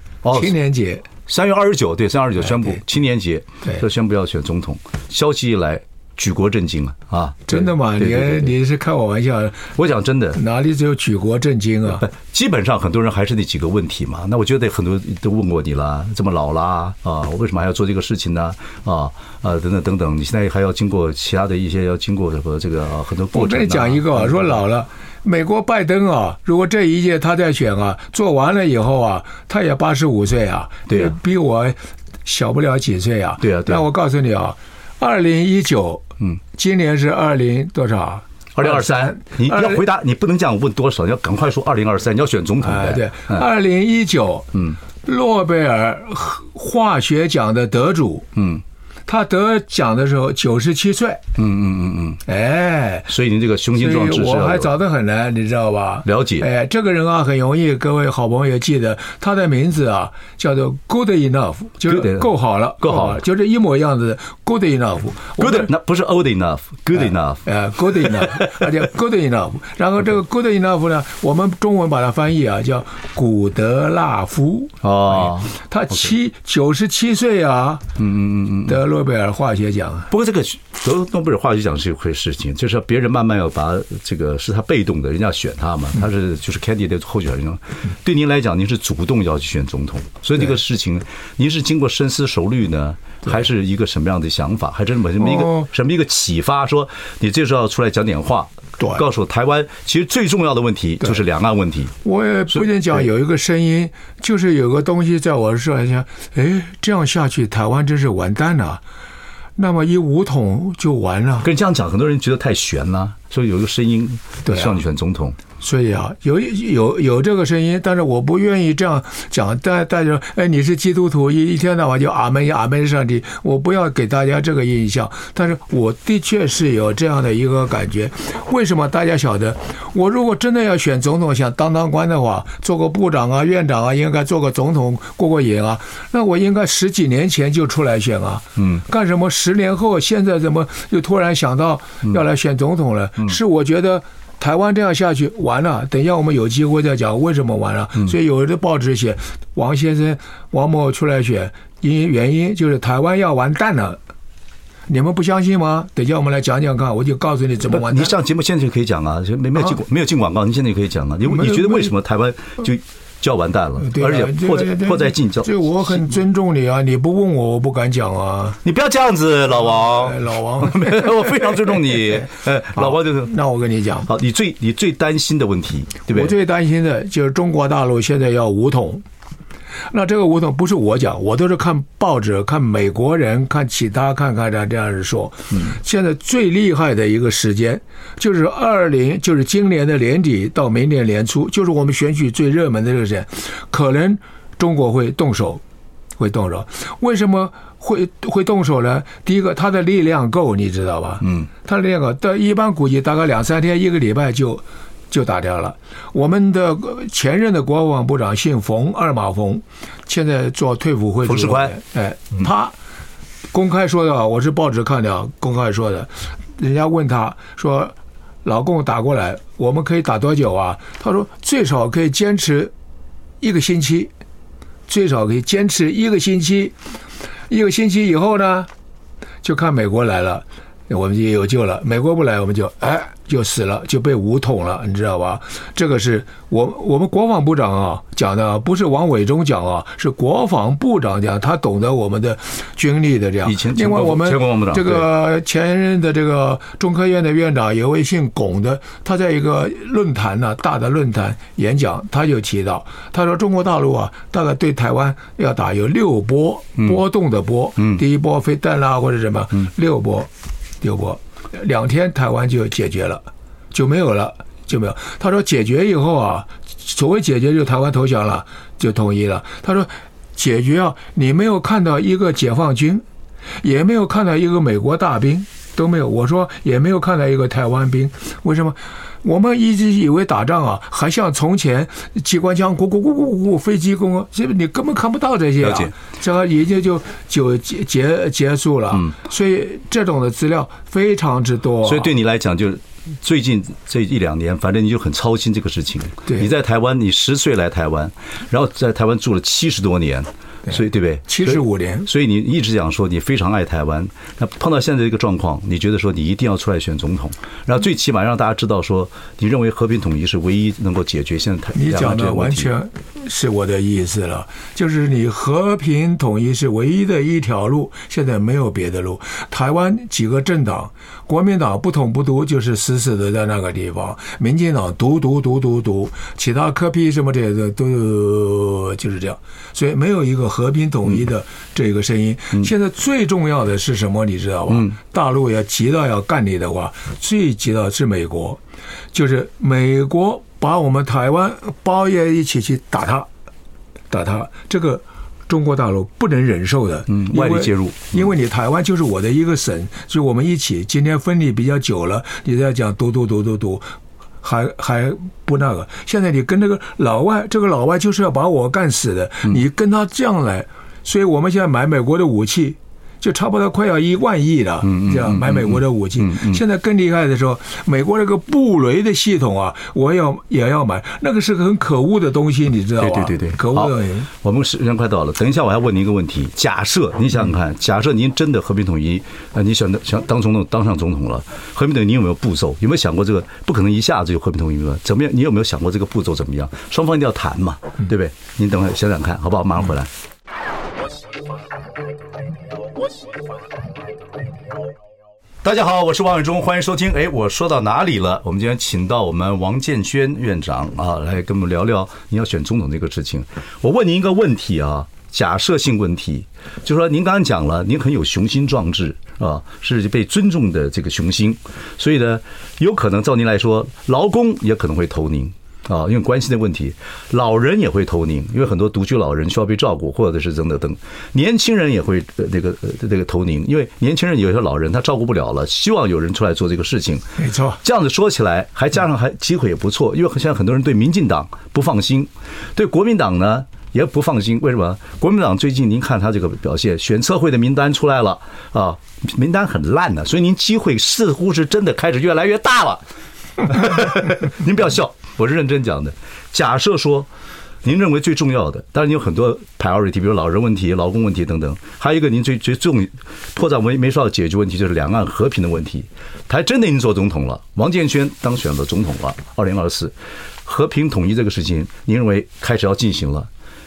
青年节。三月二十九，对，三月二十九宣布青年节，就宣布要选总统。消息一来，举国震惊啊！啊，真的吗？你你是开我玩笑？我讲真的，哪里只有举国震惊啊？基本上很多人还是那几个问题嘛。那我觉得很多都问过你了，这么老啦啊，我为什么还要做这个事情呢？啊啊，等等等等，你现在还要经过其他的一些要经过什么这个啊很多过程。我跟你讲一个，说老了。美国拜登啊，如果这一届他在选啊，做完了以后啊，他也八十五岁啊，对，比我小不了几岁啊。对啊，那我告诉你啊，二零一九，嗯，今年是二零多少？二零二三。你要回答，你不能这样问多少，你要赶快说二零二三，你要选总统。哎，对，二零一九，嗯，诺贝尔化学奖的得主，嗯。他得奖的时候九十七岁，嗯嗯嗯嗯，哎，所以您这个雄心壮志，我还早得很呢，你知道吧？了解，哎，这个人啊很容易，各位好朋友记得他的名字啊，叫做 Good enough，就是够好了，够好了，就是一模一样的 Good enough，Good 那不是 old enough，Good enough，哎，Good enough，而且 Good enough，然后这个 Good enough 呢，我们中文把它翻译啊叫古德纳夫。哦，他七九十七岁啊，嗯嗯嗯嗯，得了。诺贝尔化学奖，不过这个得诺贝尔化学奖是一回事情，就是别人慢慢要把这个是他被动的，人家选他嘛，他是就是 candidate 候选人。对您来讲，您是主动要去选总统，所以这个事情您是经过深思熟虑呢，还是一个什么样的想法？还是什么什么一个什么一个启发？说你这时候要出来讲点话，对，告诉台湾，其实最重要的问题就是两岸问题。我也不禁讲有一个声音，就是有个东西在我说一下，哎，这样下去，台湾真是完蛋了。那么一武统就完了。跟你这样讲，很多人觉得太悬了，所以有一个声音，对，希望你选总统。所以啊，有有有这个声音，但是我不愿意这样讲。但大家，哎，你是基督徒，一一天到晚就阿门阿门上帝，我不要给大家这个印象。但是我的确是有这样的一个感觉。为什么大家晓得？我如果真的要选总统，想当当官的话，做个部长啊、院长啊，应该做个总统过过瘾啊。那我应该十几年前就出来选啊。嗯。干什么？十年后，现在怎么又突然想到要来选总统了？是我觉得。台湾这样下去完了，等一下我们有机会再讲为什么完了。所以有的报纸写王先生王某出来选，因原因就是台湾要完蛋了。你们不相信吗？等一下我们来讲讲看，我就告诉你怎么完蛋。你上节目现在就可以讲啊，没没有进没有进广告，你现在就可以讲啊。你你觉得为什么台湾就？就要完蛋了，而且迫在迫在近，这我很尊重你啊！你不问我，我不敢讲啊！你不要这样子，老王，老王，我非常尊重你。哎，老王就是。那我跟你讲，好，你最你最担心的问题，对不对？我最担心的就是中国大陆现在要武统。那这个吴总不是我讲，我都是看报纸、看美国人、看其他看看这这样子说。嗯，现在最厉害的一个时间就是二零，就是今年的年底到明年年初，就是我们选举最热门的这个时间，可能中国会动手，会动手。为什么会会动手呢？第一个，他的力量够，你知道吧？嗯，他的力量够，但一般估计大概两三天、一个礼拜就。就打掉了。我们的前任的国防部长姓冯，二马冯，现在做退伍会主席。哎，他公开说的，我是报纸看的，公开说的。人家问他说：“老共打过来，我们可以打多久啊？”他说：“最少可以坚持一个星期，最少可以坚持一个星期。一个星期以后呢，就看美国来了。”我们也有救了。美国不来，我们就哎就死了，就被武统了，你知道吧？这个是我我们国防部长啊讲的，不是王伟忠讲啊，是国防部长讲，他懂得我们的军力的这样。以前另外我们这个前任的这个中科院的院长有位姓龚的，他在一个论坛呢，大的论坛演讲，他就提到，他说中国大陆啊，大概对台湾要打有六波波动的波，第一波飞弹啦或者什么六波。有过，两天台湾就解决了，就没有了，就没有。他说解决以后啊，所谓解决就台湾投降了，就统一了。他说解决啊，你没有看到一个解放军，也没有看到一个美国大兵，都没有。我说也没有看到一个台湾兵，为什么？我们一直以为打仗啊，还像从前机关枪咕咕咕咕咕，飞机攻，这你根本看不到这些啊，这个已经就就结结结束了。嗯，所以这种的资料非常之多。所以对你来讲，就最近这一两年，反正你就很操心这个事情。对，你在台湾，你十岁来台湾，然后在台湾住了七十多年。所以对不对？七十五年。所以你一直讲说你非常爱台湾。那碰到现在这个状况，你觉得说你一定要出来选总统，然后最起码让大家知道说，你认为和平统一是唯一能够解决现在台湾。你讲的完全是我的意思了，就是你和平统一是唯一的一条路，现在没有别的路。台湾几个政党，国民党不统不独，就是死死的在那个地方；民进党独独独独独，其他科批什么这些都就是这样。所以没有一个。和平统一的这个声音，现在最重要的是什么？你知道吧？大陆要急到要干你的话，最急的是美国，就是美国把我们台湾包也一起去打他，打他。这个中国大陆不能忍受的，嗯，外力介入，因为你台湾就是我的一个省，就我们一起。今天分离比较久了，你在讲独独独独独，还还不那个。现在你跟这个老外，这个老外就是要把我干死的。你跟他这样来，所以我们现在买美国的武器。就差不多快要一万亿了，这样买美国的武器。现在更厉害的时候，美国那个布雷的系统啊，我要也要买。那个是个很可恶的东西，你知道吗？对对对对，可恶的。我们时间快到了，等一下我还问您一个问题：假设您想想看，假设您真的和平统一，啊，你想想当总统当上总统了，和平统一，你有没有步骤？有没有想过这个不可能一下子就和平统一了？怎么样？你有没有想过这个步骤怎么样？双方一定要谈嘛，对不对？您等会想想看，好不好？马上回来。大家好，我是王伟忠，欢迎收听。哎，我说到哪里了？我们今天请到我们王建轩院长啊，来跟我们聊聊您要选总统这个事情。我问您一个问题啊，假设性问题，就是说您刚刚讲了，您很有雄心壮志啊，是被尊重的这个雄心，所以呢，有可能照您来说，劳工也可能会投您。啊，因为关系的问题，老人也会投您，因为很多独居老人需要被照顾，或者是等等等。年轻人也会那个那个投您，因为年轻人有些老人他照顾不了了，希望有人出来做这个事情。没错，这样子说起来，还加上还机会也不错，因为现在很多人对民进党不放心，对国民党呢也不放心。为什么？国民党最近您看他这个表现，选测会的名单出来了啊，名单很烂的，所以您机会似乎是真的开始越来越大了。您不要笑，我是认真讲的。假设说，您认为最重要的，当然你有很多 priority，比如老人问题、劳工问题等等，还有一个您最最重迫在眉眉梢的解决问题，就是两岸和平的问题。他还真的已经做总统了，王建轩当选了总统了，二零二四和平统一这个事情，您认为开始要进行了？